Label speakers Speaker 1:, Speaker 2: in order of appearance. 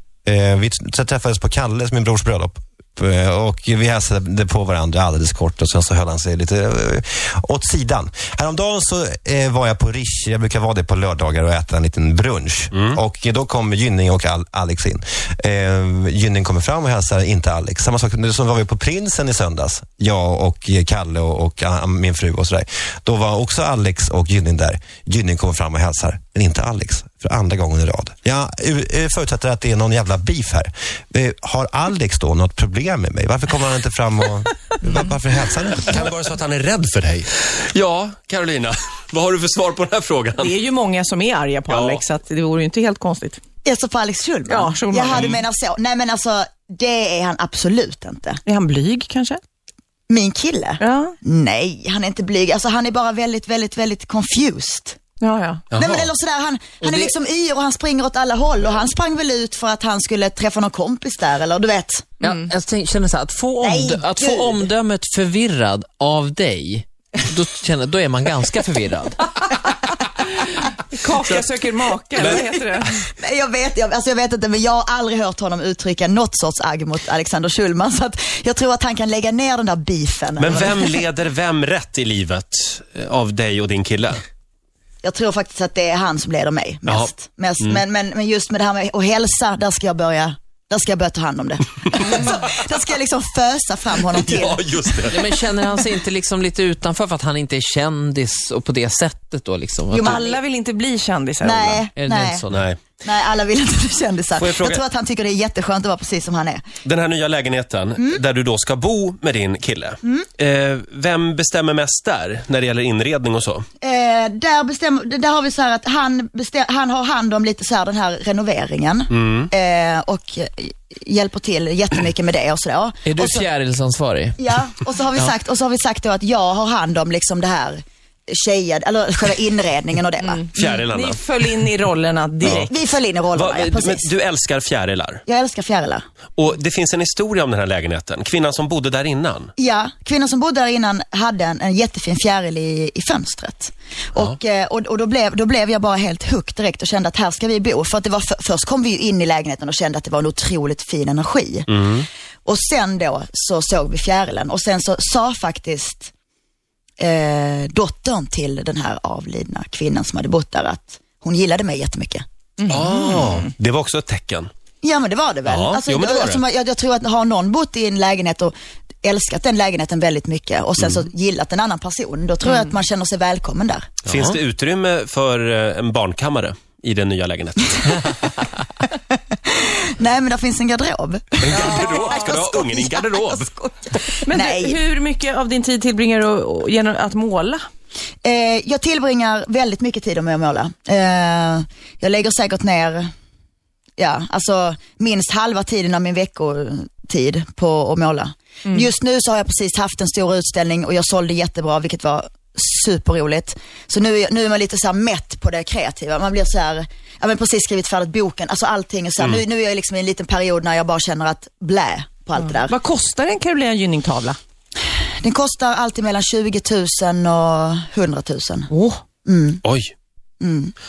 Speaker 1: Eh, vi t- träffades på Kalles, min brors bröllop. Eh, Och vi hälsade på varandra alldeles kort och sen så höll han sig lite eh, åt sidan. Häromdagen så eh, var jag på Rish, jag brukar vara det på lördagar och äta en liten brunch. Och eh, då kom Gynning och Al- Alex in. Eh, Gynning kommer fram och hälsar inte Alex. Samma sak, nu så var vi på Prinsen i söndags. Jag och eh, Kalle och, och ah, min fru och sådär. Då var också Alex och Gynning där. Gynning kommer fram och hälsar, men inte Alex. För andra gången i rad. Jag eh, förutsätter att det är någon jävla beef här. Eh, Har Alex då något problem med mig? Varför kommer han inte fram och... Var, varför hälsar han inte?
Speaker 2: Kan det vara så att han är rädd för dig? Ja, Carolina. Vad har du för svar på den här frågan?
Speaker 3: Det är ju många som är arga på
Speaker 2: Ja.
Speaker 3: Alex, så att det vore ju inte helt konstigt.
Speaker 4: Alltså på Alex Schulman?
Speaker 3: Ja, Schulman.
Speaker 4: Jaha, du
Speaker 3: Mm.
Speaker 4: menar så. Nej men alltså, det är han absolut inte.
Speaker 3: Är han blyg kanske?
Speaker 4: Min kille?
Speaker 3: Ja,
Speaker 4: Nej, han är inte blyg. Alltså han är bara väldigt, väldigt, väldigt confused.
Speaker 3: ja, ja.
Speaker 4: Nej men eller sådär, han, han är
Speaker 5: det-
Speaker 4: liksom yr och han springer åt alla håll och han sprang väl ut för att han skulle träffa någon kompis där eller du vet.
Speaker 5: Ja, jag tänk- känner så här, att få,
Speaker 4: Mm. Nej,
Speaker 5: omdö- att
Speaker 4: gud.
Speaker 5: få omdömet förvirrad av dig, då, känner, då är man ganska förvirrad.
Speaker 3: Kaka söker make, vad heter det?
Speaker 4: Nej, jag vet, jag, alltså jag vet inte, men jag har aldrig hört honom uttrycka något sorts agg mot Alexander Schulman så att jag tror att han kan lägga ner den där beefen.
Speaker 2: Men vem leder vem rätt i livet eh, av dig och din kille?
Speaker 4: Jag tror faktiskt att det är han som leder mig
Speaker 2: Jaha. Mm.
Speaker 4: mest. mest. Men, men, men just med det här med att hälsa, där ska jag börja där ska jag börja ta hand om det. Så, där ska jag liksom fösa fram honom till.
Speaker 2: Ja, just det.
Speaker 5: Nej, men känner han sig inte liksom lite utanför för att han inte är kändis och på det sättet då? Liksom, att
Speaker 4: Jo, men-
Speaker 5: du-
Speaker 3: Alla vill inte bli kändisar, Ola.
Speaker 4: Nej,
Speaker 5: är det
Speaker 4: nej.
Speaker 5: inte så?
Speaker 2: Nej.
Speaker 4: nej, alla vill inte bli kändisar.
Speaker 2: Får jag
Speaker 4: Jag,
Speaker 2: fråga-
Speaker 4: tror att han tycker det är jätteskönt att vara precis som han är.
Speaker 2: Den här nya lägenheten, där du då ska bo med din kille. Eh, vem bestämmer mest där, när det gäller inredning och så?
Speaker 4: Eh, där, bestämmer, där har vi så här att han, bestäm, han har hand om lite så här den här renoveringen eh, och eh, hjälper till jättemycket med det och sådär.
Speaker 5: Är du
Speaker 4: och så,
Speaker 5: fjärilsansvarig?
Speaker 4: Ja, och så har vi sagt, och så har vi sagt då att jag har hand om liksom det här tjejer, eller själva inredningen och det
Speaker 3: Ah.
Speaker 4: va.
Speaker 2: Fjärilarna.
Speaker 3: Mm. Ni föll in i rollerna direkt.
Speaker 4: Vi föll in i rollerna,
Speaker 2: Va,
Speaker 4: ja,
Speaker 2: men
Speaker 4: precis.
Speaker 2: du älskar fjärilar.
Speaker 4: Jag älskar fjärilar.
Speaker 2: Och det finns en historia om den här lägenheten. Kvinnan som bodde där innan.
Speaker 4: Ja, kvinnan som bodde där innan hade en, en jättefin fjäril i, i fönstret. Och, eh, och, och då, blev, då blev jag bara helt hooked direkt och kände att här ska vi bo. För att det var för, först kom vi ju in i lägenheten och kände att det var en otroligt fin energi. Och sen då så såg vi fjärilen och sen så sa faktiskt eh, dottern till den här avlidna kvinnan som hade bott där att hon gillade mig jättemycket.
Speaker 2: Ah,
Speaker 4: Mm.
Speaker 2: det var också ett tecken.
Speaker 4: Ja men det var det väl.
Speaker 2: Ja,
Speaker 4: alltså,
Speaker 2: jo, men det var det.
Speaker 4: alltså, man- Jag, jag tror att har någon bott i en lägenhet och älskat den lägenheten väldigt mycket och
Speaker 2: Mm.
Speaker 4: sen så gillat en annan person, då tror jag att man känner sig välkommen där.
Speaker 2: Finns det utrymme för eh, en barnkammare i den nya lägenheten?
Speaker 4: Mm. Nej men där finns en garderob.
Speaker 2: En garderob? Ska du ha ungen i en garderob?
Speaker 3: Men
Speaker 4: Nej.
Speaker 3: Du, hur mycket av din tid tillbringar du och- genom att måla?
Speaker 4: Eh, jag tillbringar väldigt mycket tid med att måla. Eh, jag lägger säkert ner, ja alltså minst halva tiden av min veckotid på att måla. Just nu så har jag precis haft en stor utställning och jag sålde jättebra vilket var superroligt. Så nu är, nu är man lite så här mätt på det kreativa. Man blir så här, ja men precis skrivit färdigt boken, alltså allting är så här, nu, nu är jag liksom i en liten period när jag bara känner att blä på allt det där.
Speaker 3: Vad kostar en Carolina Gynning-tavla?
Speaker 4: Den kostar alltid mellan 20 000 och 100 000.
Speaker 3: Åh,
Speaker 2: Oj.